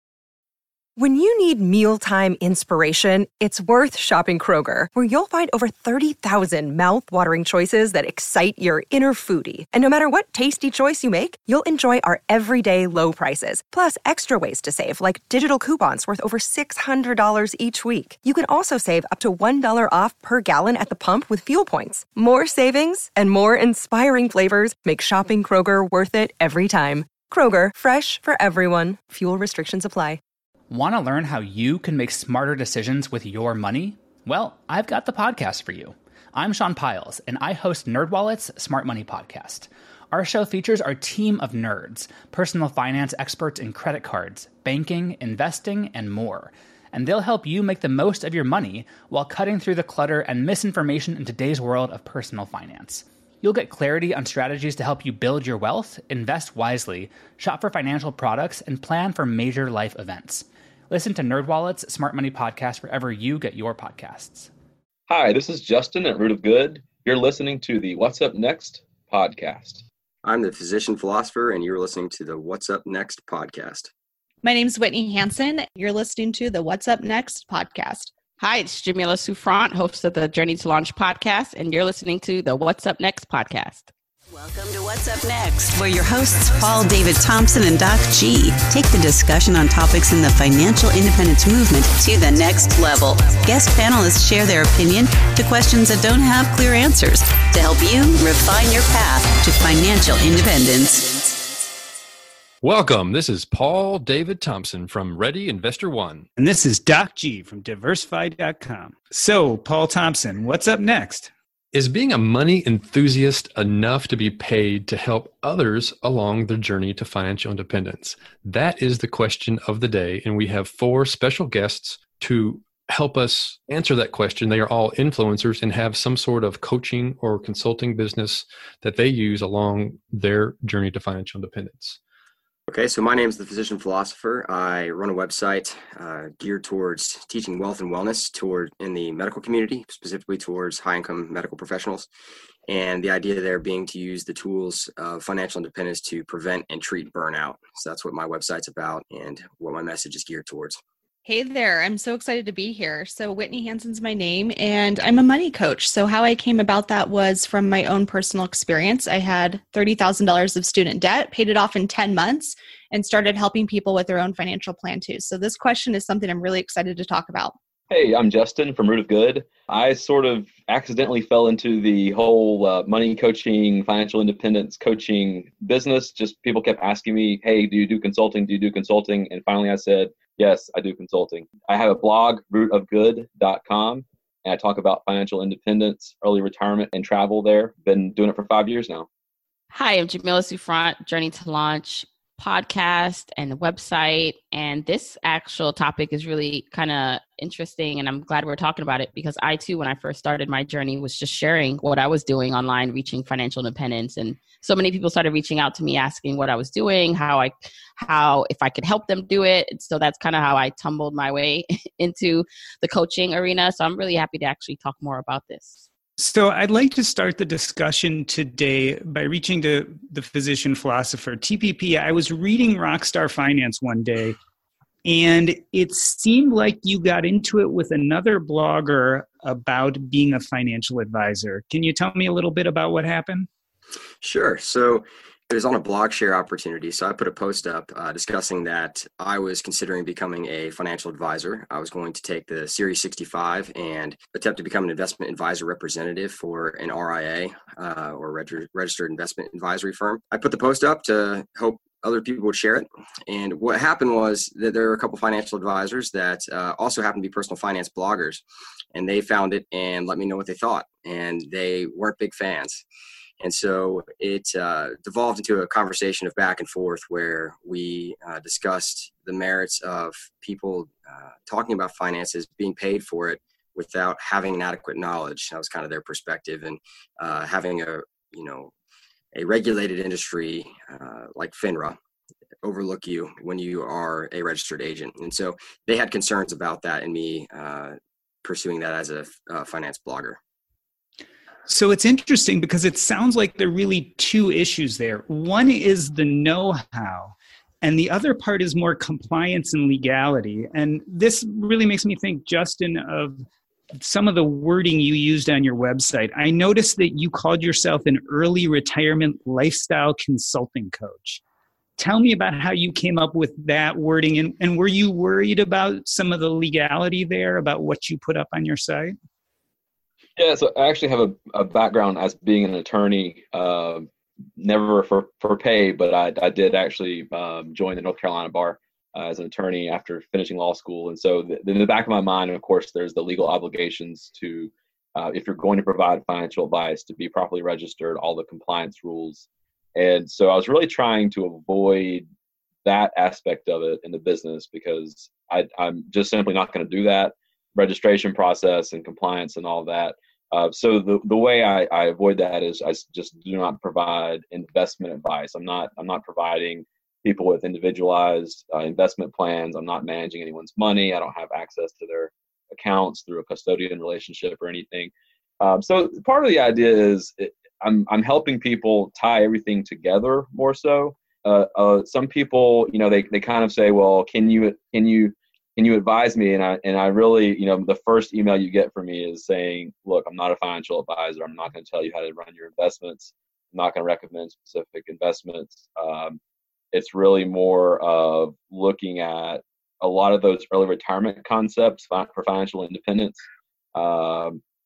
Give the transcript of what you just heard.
When you need mealtime inspiration, it's worth shopping Kroger, where you'll find over 30,000 mouthwatering choices that excite your inner foodie. And no matter what tasty choice you make, you'll enjoy our everyday low prices, plus extra ways to save, like digital coupons worth over $600 each week. You can also save up to $1 off per gallon at the pump with fuel points. More savings and more inspiring flavors make shopping Kroger worth it every time. Kroger, fresh for everyone. Fuel restrictions apply. Want to learn how you can make smarter decisions with your money? Well, I've got the podcast for you. I'm Sean Pyles, and I host NerdWallet's Smart Money Podcast. Our show features our team of nerds, personal finance experts in credit cards, banking, investing, and more. And they'll help you make the most of your money while cutting through the clutter and misinformation in today's world of personal finance. You'll get clarity on strategies to help you build your wealth, invest wisely, shop for financial products, and plan for major life events. Listen to NerdWallet's Smart Money Podcast wherever you get your podcasts. Hi, this is Justin at Root of Good. You're listening to the What's Up Next podcast. I'm the physician philosopher, and you're listening to the What's Up Next podcast. My name's Whitney Hanson. You're listening to the What's Up Next podcast. Hi, it's Jamila Souffrant, host of the Journey to Launch podcast, and you're listening to the What's Up Next podcast. Welcome to What's Up Next, where your hosts Paul David Thompson and Doc G take the discussion on topics in the financial independence movement to the next level. Guest panelists share their opinion to questions that don't have clear answers to help you refine your path to financial independence. Welcome. This is Paul David Thompson from Ready Investor One. And this is Doc G from diversify.com. So, Paul Thompson, what's up next? Is being a money enthusiast enough to be paid to help others along their journey to financial independence? That is the question of the day. And we have four special guests to help us answer that question. They are all influencers and have some sort of coaching or consulting business that they use along their journey to financial independence. Okay, so my name is the Physician Philosopher. I run a website uh, geared towards teaching wealth and wellness toward in the medical community, specifically towards high-income medical professionals. And the idea there being to use the tools of financial independence to prevent and treat burnout. So that's what my website's about and what my message is geared towards. Hey there, I'm so excited to be here. So, Whitney Hanson's my name, and I'm a money coach. So, how I came about that was from my own personal experience. I had $30,000 of student debt, paid it off in 10 months, and started helping people with their own financial plan too. So, this question is something I'm really excited to talk about. Hey, I'm Justin from Root of Good. I sort of accidentally fell into the whole uh, money coaching, financial independence coaching business. Just people kept asking me, hey, do you do consulting? Do you do consulting? And finally I said, Yes, I do consulting. I have a blog, rootofgood.com, and I talk about financial independence, early retirement, and travel there. Been doing it for five years now. Hi, I'm Jamila Souffrant, Journey to Launch podcast and website. And this actual topic is really kind of interesting. And I'm glad we're talking about it because I, too, when I first started my journey, was just sharing what I was doing online, reaching financial independence. And so many people started reaching out to me asking what I was doing, how I, how, if I could help them do it. And so that's kind of how I tumbled my way into the coaching arena. So I'm really happy to actually talk more about this. So, I'd like to start the discussion today by reaching to the physician philosopher. TPP, I was reading Rockstar Finance one day, and it seemed like you got into it with another blogger about being a financial advisor. Can you tell me a little bit about what happened? Sure. So, it was on a blog share opportunity. So I put a post up uh, discussing that I was considering becoming a financial advisor. I was going to take the Series 65 and attempt to become an investment advisor representative for an RIA uh, or reg- registered investment advisory firm. I put the post up to hope other people would share it. And what happened was that there were a couple financial advisors that uh, also happened to be personal finance bloggers, and they found it and let me know what they thought. And they weren't big fans. And so it uh, devolved into a conversation of back and forth where we uh, discussed the merits of people uh, talking about finances, being paid for it without having an adequate knowledge. That was kind of their perspective, and uh, having a you know a regulated industry uh, like FINRA overlook you when you are a registered agent. And so they had concerns about that and me uh, pursuing that as a finance blogger. So it's interesting because it sounds like there are really two issues there. One is the know how, and the other part is more compliance and legality. And this really makes me think, Justin, of some of the wording you used on your website. I noticed that you called yourself an early retirement lifestyle consulting coach. Tell me about how you came up with that wording and, and were you worried about some of the legality there about what you put up on your site? Yeah, so I actually have a, a background as being an attorney, uh, never for, for pay, but I, I did actually um, join the North Carolina Bar uh, as an attorney after finishing law school. And so, in the back of my mind, of course, there's the legal obligations to, uh, if you're going to provide financial advice, to be properly registered, all the compliance rules. And so, I was really trying to avoid that aspect of it in the business because I, I'm just simply not going to do that registration process and compliance and all that. Uh, so the, the way I, I avoid that is I just do not provide investment advice. I'm not I'm not providing people with individualized uh, investment plans. I'm not managing anyone's money. I don't have access to their accounts through a custodian relationship or anything. Um, so part of the idea is it, I'm I'm helping people tie everything together more so. Uh, uh, some people, you know, they, they kind of say, well, can you can you can you advise me? And I and I really, you know, the first email you get from me is saying, look, I'm not a financial advisor. I'm not going to tell you how to run your investments. I'm not going to recommend specific investments. Um, it's really more of looking at a lot of those early retirement concepts for financial independence. Um,